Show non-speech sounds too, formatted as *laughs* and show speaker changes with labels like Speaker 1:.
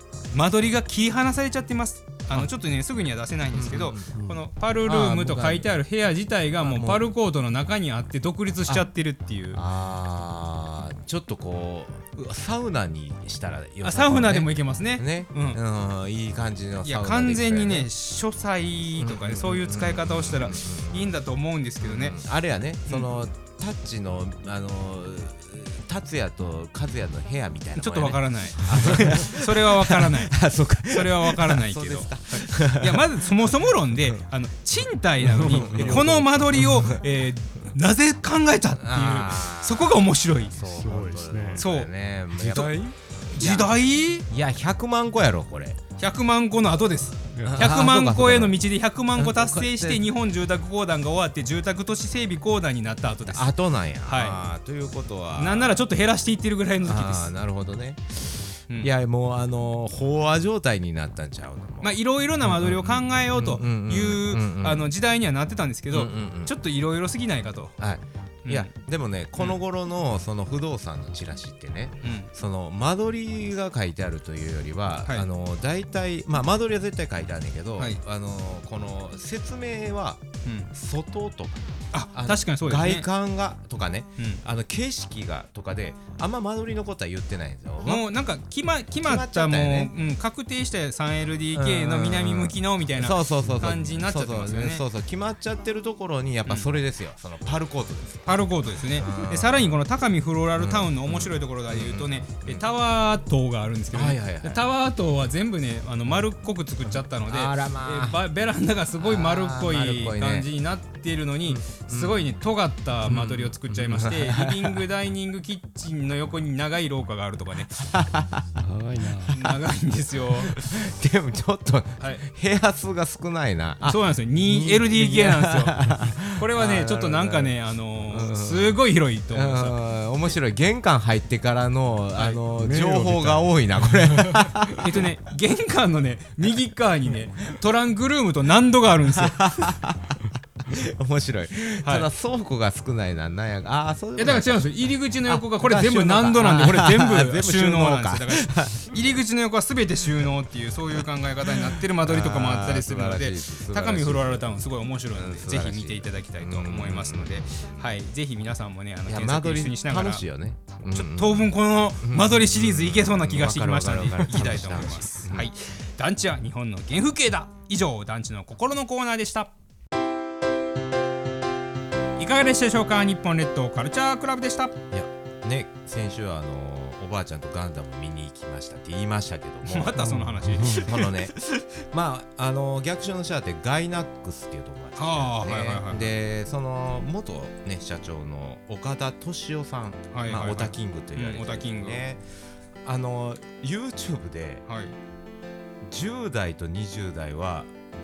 Speaker 1: 間取りが切り離されちゃってますあのちょっとねすぐには出せないんですけど、このパルルームと書いてある部屋自体がもうパルコートの中にあって独立しちゃってるっていう
Speaker 2: あーちょっとこううわサウナにしたらよさそうね
Speaker 1: あサウナでも行けますね
Speaker 2: ね
Speaker 1: うん
Speaker 2: うんいい感じの
Speaker 1: いや
Speaker 2: サウナ
Speaker 1: 完
Speaker 2: できたよ
Speaker 1: 全にね書斎とかねそういう使い方をしたらいいんだと思うんですけどね
Speaker 2: あれやねそのタッチのあの達也と和也の部屋みたいな、
Speaker 1: ちょっとわかららないそれはわからない
Speaker 2: ないあそうか
Speaker 1: それはわからない
Speaker 2: そう
Speaker 1: け
Speaker 2: で
Speaker 1: ど
Speaker 2: すか
Speaker 1: いやまずそもそも論であの賃貸なのにこの間取りを、えーなぜ考えたっていう
Speaker 2: あー
Speaker 1: そこが面白い
Speaker 2: そう
Speaker 3: すごいですね
Speaker 2: 本当だよね
Speaker 1: 時
Speaker 3: 時代
Speaker 1: 代
Speaker 2: いや100万個やろこれ
Speaker 1: 100万個の後です
Speaker 2: あ
Speaker 1: 100
Speaker 2: そう
Speaker 1: 万
Speaker 2: か
Speaker 1: 個への道で100万個達成し
Speaker 2: そう
Speaker 1: て
Speaker 2: か
Speaker 1: 日本住宅公団が終わって住宅都市整備公団になった後です
Speaker 2: あとなんや、
Speaker 1: はい
Speaker 2: あーということは
Speaker 1: なんならちょっと減らしていってるぐらいの時で
Speaker 2: あー
Speaker 1: す、
Speaker 2: なるほどね、
Speaker 1: うん
Speaker 2: いやもうあのー飽和状態になったんちゃうのもう
Speaker 1: まあいろいろな間取りを考えようとい
Speaker 2: うんうんうんうんう
Speaker 1: うんあの時代にはなってたんですけど、
Speaker 2: うんうんうん
Speaker 1: ちょっといろいろすぎないかと、
Speaker 2: はい、
Speaker 1: うん
Speaker 2: いやでもねこの頃のその不動産のチラシってね
Speaker 1: うん
Speaker 2: その間取りが書いてあるというよりは、
Speaker 1: はい
Speaker 2: あの大体まあ間取りは絶対書いてあるんだけど、
Speaker 1: はい
Speaker 2: あのこの説明は
Speaker 1: うん
Speaker 2: 外とか、あ
Speaker 1: あ
Speaker 2: の
Speaker 1: 確かにそうですね
Speaker 2: 外観がとかね
Speaker 1: うん
Speaker 2: あの景色がとかであんま間取りのことは言ってないんですよ。
Speaker 1: もうなんか決ま決まっ
Speaker 2: 決ま
Speaker 1: た
Speaker 2: っちゃっ
Speaker 1: もう
Speaker 2: たよね
Speaker 1: うん、確定した 3LDK の南向きのみたいな、
Speaker 2: そうそうそうそう
Speaker 1: 感じになっちゃってますよね
Speaker 2: そうそうそうそう決まっちゃってるところにやっぱそれですよ、そのパルコートですよ
Speaker 1: パルコートですね
Speaker 2: うん
Speaker 1: でさらにこの高見フローラルタウンの面白いところで言うとね、えタワー棟があるんですけど、ね
Speaker 2: はいはいはい
Speaker 1: でタワー棟は全部ねあの丸っこく作っちゃったので、
Speaker 2: あらまあ
Speaker 1: えばベランダがすごい丸っこい
Speaker 2: あー丸っこいね
Speaker 1: 感じになっているのに、すごいね尖った間取りを作っちゃいまして、リビングダイニングキッチンの横に長い廊下があるとかね
Speaker 3: 長いな
Speaker 1: 長いんですよ。
Speaker 2: でもちょっと、
Speaker 1: はい
Speaker 2: 部屋数が少ないなあ
Speaker 1: そうなんですよ 2LDK *laughs* なんですよこれはねちょっとなんかねあのーすごい広いと思うんですよ
Speaker 2: うん面白い玄関入ってからの、あの
Speaker 3: 迷路
Speaker 2: 情
Speaker 3: みたい
Speaker 2: 報が多いなこ
Speaker 1: *laughs*
Speaker 2: れ
Speaker 1: えっとね玄関のね右側にねトランクルームと難度があるんですよ
Speaker 2: 面白い、ただ倉庫が少ないななんやかあーそう
Speaker 1: い
Speaker 2: で
Speaker 1: やだ
Speaker 2: もな
Speaker 1: から
Speaker 2: い
Speaker 1: 違うんですよ入り口の横が
Speaker 2: あ
Speaker 1: これ全部
Speaker 2: 収納か
Speaker 1: 難度なんでこれ
Speaker 2: あ
Speaker 1: 全部
Speaker 2: 全部
Speaker 1: 収
Speaker 2: 収
Speaker 1: 納
Speaker 2: 納
Speaker 1: なん
Speaker 2: か
Speaker 1: ですよだから入り口の横は全て収納っていうそういう考え方になってる間取りとかもあったりするの
Speaker 2: あー素晴らし
Speaker 1: で
Speaker 2: いです素晴らし
Speaker 1: 高
Speaker 2: い
Speaker 1: 見フロアルタウンすごい面白いの
Speaker 2: う
Speaker 1: で
Speaker 2: ん素
Speaker 1: ぜ
Speaker 2: 晴らしい
Speaker 1: ひ見ていただきたいと思いますのではいぜひ皆さんもねあの
Speaker 2: いや
Speaker 1: 検
Speaker 2: 間
Speaker 1: 索
Speaker 2: 取
Speaker 1: 一緒に
Speaker 2: り
Speaker 1: しながら
Speaker 2: 楽しいよね、うん
Speaker 1: ちょっと当分この間取りシリーズいけそうな気がしてきましたので
Speaker 2: うんわかる
Speaker 1: い
Speaker 2: わか
Speaker 1: き
Speaker 2: る
Speaker 1: た
Speaker 2: わか
Speaker 1: い
Speaker 2: る
Speaker 1: と思います。
Speaker 2: 楽しい楽しい
Speaker 1: はい、団地は日本の原風景だ以上団地の心のコーナーでしたいかがでしたでしょうか日本列島カルチャークラブでした
Speaker 2: いやね先週はあのおばあちゃんとガンダム見に行きましたって言いましたけども
Speaker 1: またその話
Speaker 2: このねまああの逆襲の社ってガイナックスっていうとこがあって、ね
Speaker 1: あーはいはいはい
Speaker 2: でその元ね社長の岡田敏夫さん、
Speaker 1: はいはいはい
Speaker 2: まあオタキングと言われて
Speaker 1: うんオタキング
Speaker 2: ねあの YouTube で
Speaker 1: はい
Speaker 2: 10代と20代は